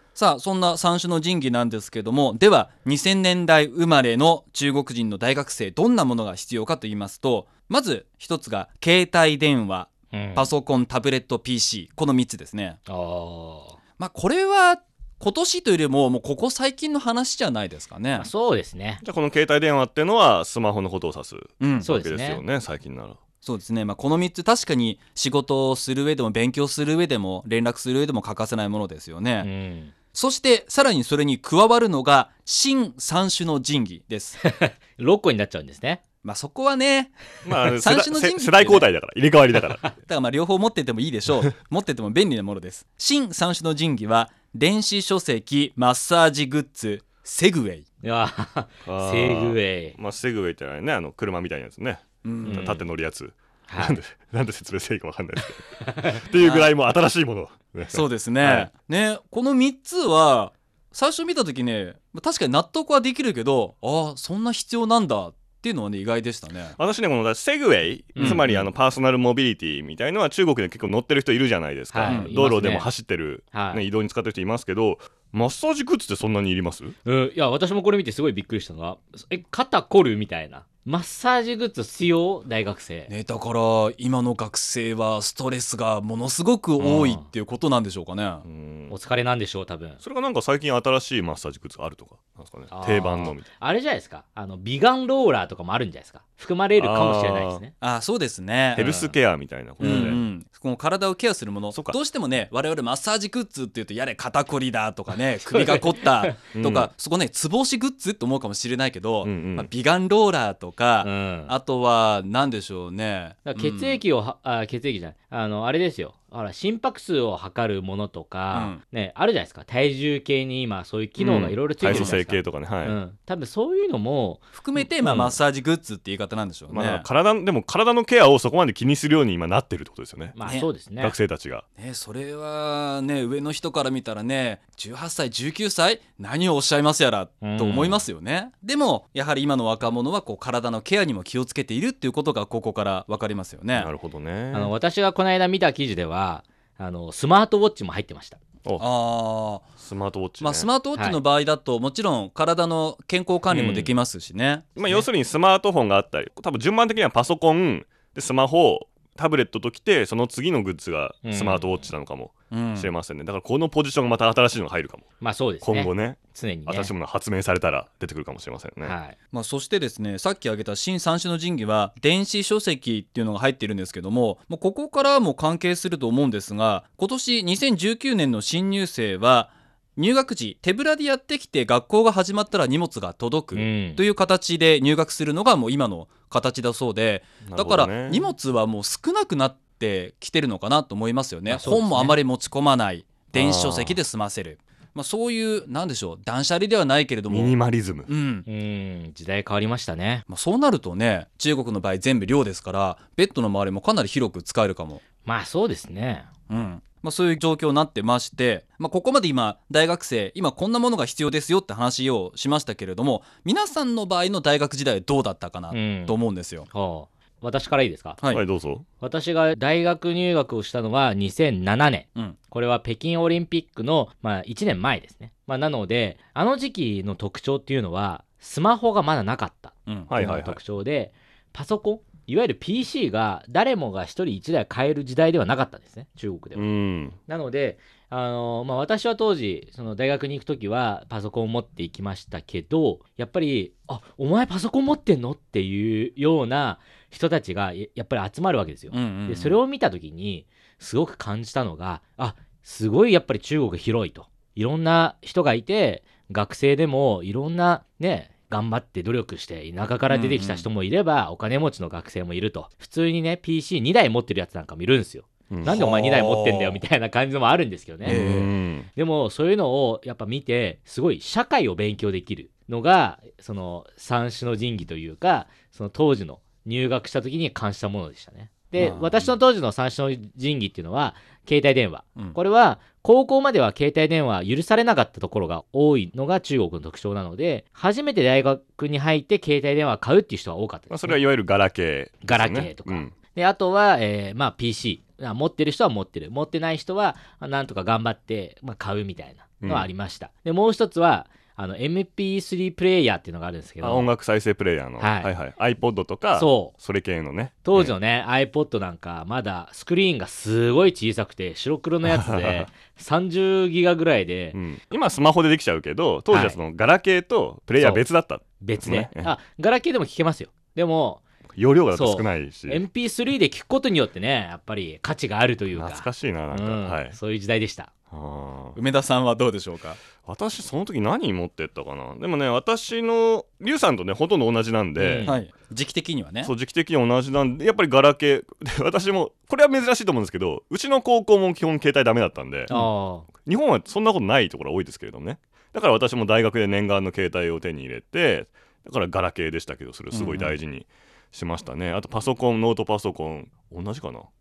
さあそんな三種の神器なんですけどもでは2000年代生まれの中国人の大学生どんなものが必要かと言いますとまず一つが携帯電話うんパソコンタブレット PC この3つですねあーまあこれは今年というよりももうここ最近の話じゃないですかねまあ、そうですね。じゃあこの携帯電話ってのはスマホのことを指すわうんそうけですですねよね最近な らそうですね、まあ、この3つ確かに仕事をする上でも勉強する上でも連絡する上でも欠かせないものですよね、うん、そしてさらにそれに加わるのが新三種の神器です 6個になっちゃうんですね。まあそこはねまあ世三代種の神器世世代交代だから入れ替わりだから だからまあ両方持っててもいいでしょう持ってても便利なものです新三種の神器は電子書籍マッサージグッズセグウェイ、いやあーセグウェイ。まあセグウェイってのはねあの車みたいなやつねうんうん立って乗るやつ、はないんでなんで説明していいかわかんないですけど っていうぐらいもう新しいもの、ねそうですね、はいねこの3つは最初見た時ね確かに納得はできるけどああそんな必要なんだっていうのはね意外でしたね私ねこのセグウェイ、うんつまりあのパーソナルモビリティみたいのは中国で結構乗ってる人いるじゃないですか、はいいますね道路でも走ってる、はいね移動に使ってる人いますけどマッサージグッズってそんなにいりますうん、いや私もこれ見てすごいびっくりしたのはえ肩凝るみたいなマッサージグッズ必要大学生、ねだから今の学生はストレスがものすごく多いっていうことなんでしょうかね、うーんお疲れなんでしょう多分それがなんか最近新しいマッサージグッズあるとかなんですかねあー定番のみたいあれじゃないですかあの美顔ローラーとかもあるんじゃないですか含まれるかもしれないですねああそうですねなヘルスケアみたいなことうんで、うん、この体をケアするものそうかどうしてもね我々マッサージグッズっていうとやれ肩こりだとか ね首が凝ったとか、そこねつぼ押しグッズって思うかもしれないけど、うんうんまあ、美顔ローラーとか、うんあとは何でしょうねだから血液をは、あ血液じゃないあのあれですよほら心拍数を測るものとか、ね、あるじゃないですか体重計に今そういう機能がいろいろついてる体じゃ組な成いですか、系とかねはい、うん、多分そういうのもうん含めて、まあ、うんマッサージグッズって言い方なんでしょうね,、まあ、だから体のでも体のケアをそこまで気にするように今なってるってことですよねまあねそうですね学生たちがねそれはね上の人から見たらね18歳19歳何をおっしゃいますやらと思いますよね、でもやはり今の若者はこう体のケアにも気をつけているっていうことがここから分かりますよねなるほどねあの私がこの間見た記事ではあのスマートウォッチも入ってましたおああスマートウォッチ、ねまあ、スマートウォッチの場合だと、もちろん体の健康管理もできますしね、まあ、要するにスマートフォンがあったり多分順番的にはパソコンでスマホタブレットときてその次のグッズがスマートウォッチなのかもうんしれませんね、だからこのポジションがまた新しいのが入るかも、まあそうですね今後ね常にね新しいものが発明されたら出てくるかもしれませんね、はいまあ、そしてですねさっき挙げた新三種の神器は電子書籍っていうのが入っているんですけどももうここからも関係すると思うんですが今年2019年の新入生は入学時手ぶらでやってきて学校が始まったら荷物が届くうんという形で入学するのがもう今の形だそうでなだるほかどねら荷物はもう少なくなってきてるのかなと思いますよねあそうですね本もあまり持ち込まない電子書籍で済ませるまあ、そういうなんでしょう断捨離ではないけれどもミニマリズム、うんうん時代変わりましたねまあ、そうなるとね中国の場合全部量ですからベッドの周りもかなり広く使えるかも、まあそうですねうんまあ、そういう状況になってまして、まあ、ここまで今大学生今こんなものが必要ですよって話をしましたけれども皆さんの場合の大学時代はどうだったかなうんと思うんですよ。ほう私からいいですかははいい、どうぞ私が大学入学をしたのは2007年うんこれは北京オリンピックの、まあ、1年前ですね、まあ、なのであの時期の特徴っていうのはスマホがまだなかったうんはいはいのはがい特徴で、パソコンいわゆる PC が誰もが1人1台買える時代ではなかったんですね中国ではうんなので、あのまあ、私は当時、その大学に行くときはパソコンを持って行きましたけど、やっぱり、あお前パソコン持ってんのっていうような人たちがややっぱり集まるわけですよ。うんうんうんでそれを見たときに、すごく感じたのが、あすごいやっぱり中国広いと。いろんな人がいて、学生でもいろんなね、頑張って努力して田舎から出てきた人もいれば、お金持ちの学生もいると普通にね PC2 台持ってるやつなんかもいるんですようんなんでお前2台持ってんだよみたいな感じのもあるんですけどね、うんえでもそういうのをやっぱ見てすごい社会を勉強できるのがその三種の神器というかその当時の入学した時に感じたものでしたねで、うん私の当時の三種の神器っていうのは携帯電話うんこれは高校までは携帯電話許されなかったところが多いのが中国の特徴なので初めて大学に入って携帯電話買うっていう人は多かっまたであ、す、そねれはいわゆるガラケーですね、ガラケーとかうんであとは、えーまあ、PC あ持ってる人は持ってる持ってない人はあなんとか頑張って、まあ、買うみたいなのはありました、でもう一つはあの MP3 プレイヤーっていうのがあるんですけどあ音楽再生プレイヤーの、はいはいはい iPod とかそうそれ系のね当時のね、iPod なんかまだスクリーンがすごい小さくて白黒のやつで 30ギガぐらいでうんうん今スマホでできちゃうけど当時はそのガラケーとプレイヤー別だった、別で、そうねあガラケーでも聞けますよでも容量がだって少ないし MP3 で聞くことによってねやっぱり価値があるというか懐かしいななんか、うんはいそういう時代でしたあー梅田さんはどうでしょうか私その時何持ってったかなでもね私のリュウさんとねほとんど同じなんで、うんはい時期的にはねそう時期的に同じなんでやっぱりガラケーで私もこれは珍しいと思うんですけどうちの高校も基本携帯ダメだったんであー日本はそんなことないところが多いですけれどもねだから私も大学で念願の携帯を手に入れてだからガラケーでしたけどそれをすごい大事にしましたね、あとパソコンノートパソコン同じかな